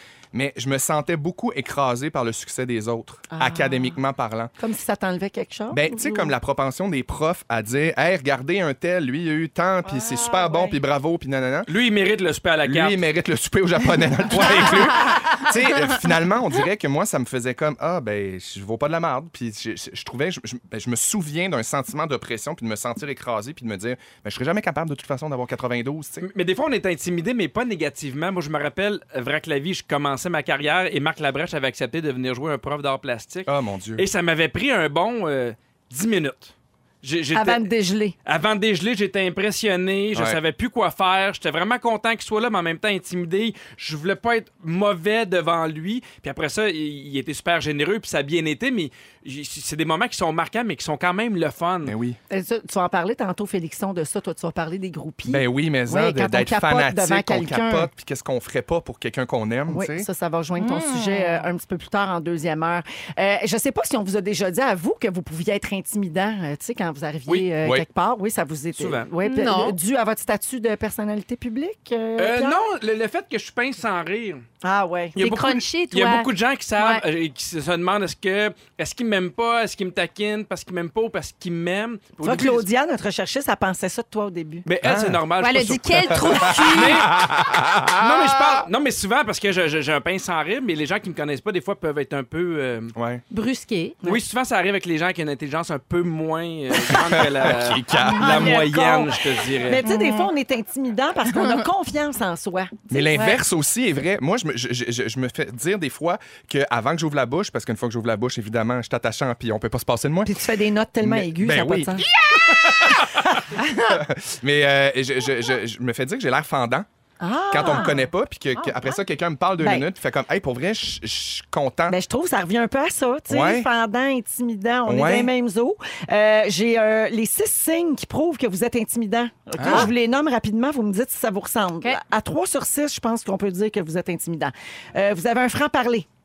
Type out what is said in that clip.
Mais je me sentais beaucoup écrasé par le succès des autres, académiquement parlant. Comme si ça t'enlevait quelque chose. Ben, tu sais, ou- comme la propension des profs à dire Hey, regardez un tel, lui, il a eu tant, puis c'est super bon, puis bravo, puis nanana. Lui, il mérite le super à la Lui, carte. il mérite le souper au japonais dans le toit inclus. tu sais, euh, finalement, on dirait que moi, ça me faisait comme Ah, ben, je vaux pas de la merde. Puis je, je- je trouvais, je, je- ben, je me souviens d'un sentiment d'oppression, puis de me sentir écrasé, puis de me dire Ben, je serais jamais capable de toute façon d'avoir 92, tu sais. Mais des fois, on est intimidé, mais pas négativement. Moi, je me rappelle, Vrac la vie, je commençais ma carrière et Marc Labrèche avait accepté de venir jouer un prof d'art plastique. Ah, mon Dieu. Et ça m'avait pris un bon euh, 10 minutes. J'ai- j'étais- Avant de dégeler. avant de dégeler, j'étais impressionné, je Ouais. savais plus quoi faire, j'étais vraiment content qu'il soit là, mais en même temps intimidé. Je voulais pas être mauvais devant lui. Puis après ça, il, il était super généreux, puis ça a bien été, mais j- c'est des moments qui sont marquants, mais qui sont quand même le fun. Ben oui. Euh, ça, Tu vas en parler tantôt, Félixon, de ça. Toi, tu vas parler des groupies. Ben oui, mais Oui, hein, quand de- on d'être capote devant fanatique, on quelqu'un. capote, puis qu'est-ce qu'on ferait pas pour quelqu'un qu'on aime, Oui, tu sais. ça, ça va rejoindre ton Hmm. sujet euh, un petit peu plus tard en deuxième heure. Euh, je ne sais pas si on vous a déjà dit à vous que vous pouviez être intimidant, euh, tu sais, quand vous arriviez Oui, euh, oui. quelque part. Oui, ça vous est Souvent. Oui, puis, Non. euh, dû à votre statut de personnalité publique. euh, Euh, Pierre? non, le, le fait que je suis pince sans rire. Ah ouais. Il y a T'es beaucoup- crunché, Il y a toi. beaucoup de gens qui savent, euh, qui se se demandent est-ce que est-ce qu'ils m'aiment pas, est-ce qu'ils me taquinent parce qu'ils m'aiment pas ou parce qu'ils m'aiment. Au Tu vois, début, Claudia, notre recherchiste, elle pensait ça de toi au début. Mais elle, c'est normal. Ouais, je elle a suis pas dit surpris. quel trou de cul. Non, mais je Ah. parle. Non, mais souvent, parce que je- je- j'ai un pain sans rire, mais les gens qui me connaissent pas, des fois, peuvent être un peu. euh, Ouais. Brusqué. Oui, souvent, ça arrive avec les gens qui ont une intelligence un peu moins euh, grande que la, Ah, la le con. moyenne, je te dirais. Mais tu sais, des fois, on est intimidant parce qu'on a confiance en soi. Mais l'inverse aussi est vrai. Moi, je me, je, je- je- je me fais dire des fois que avant que j'ouvre la bouche, parce qu'une fois que j'ouvre la bouche, évidemment, je suis attachant, puis on peut pas se passer de moi. Puis tu fais des notes tellement Mais- aiguës, ben ça n'a oui. pas de sens. Mais euh, je, je- je- je me fais dire que j'ai l'air fendant. Ah! Oh, Quand on me connaît pas, puis que, que- après ça, quelqu'un me parle deux Ben. minutes, puis fait comme, hey, pour vrai, je je suis content. Ben, je trouve que ça revient un peu à ça, tu sais, Ouais. fendant, intimidant, on est Ouais. dans les mêmes eaux. Euh, J'ai euh, les six signes qui prouvent que vous êtes intimidant. OK? Ah. Je vous les nomme rapidement, vous me dites si ça vous ressemble. OK. À 3 sur 6, je pense qu'on peut dire que vous êtes intimidant. Euh, vous avez un franc-parler.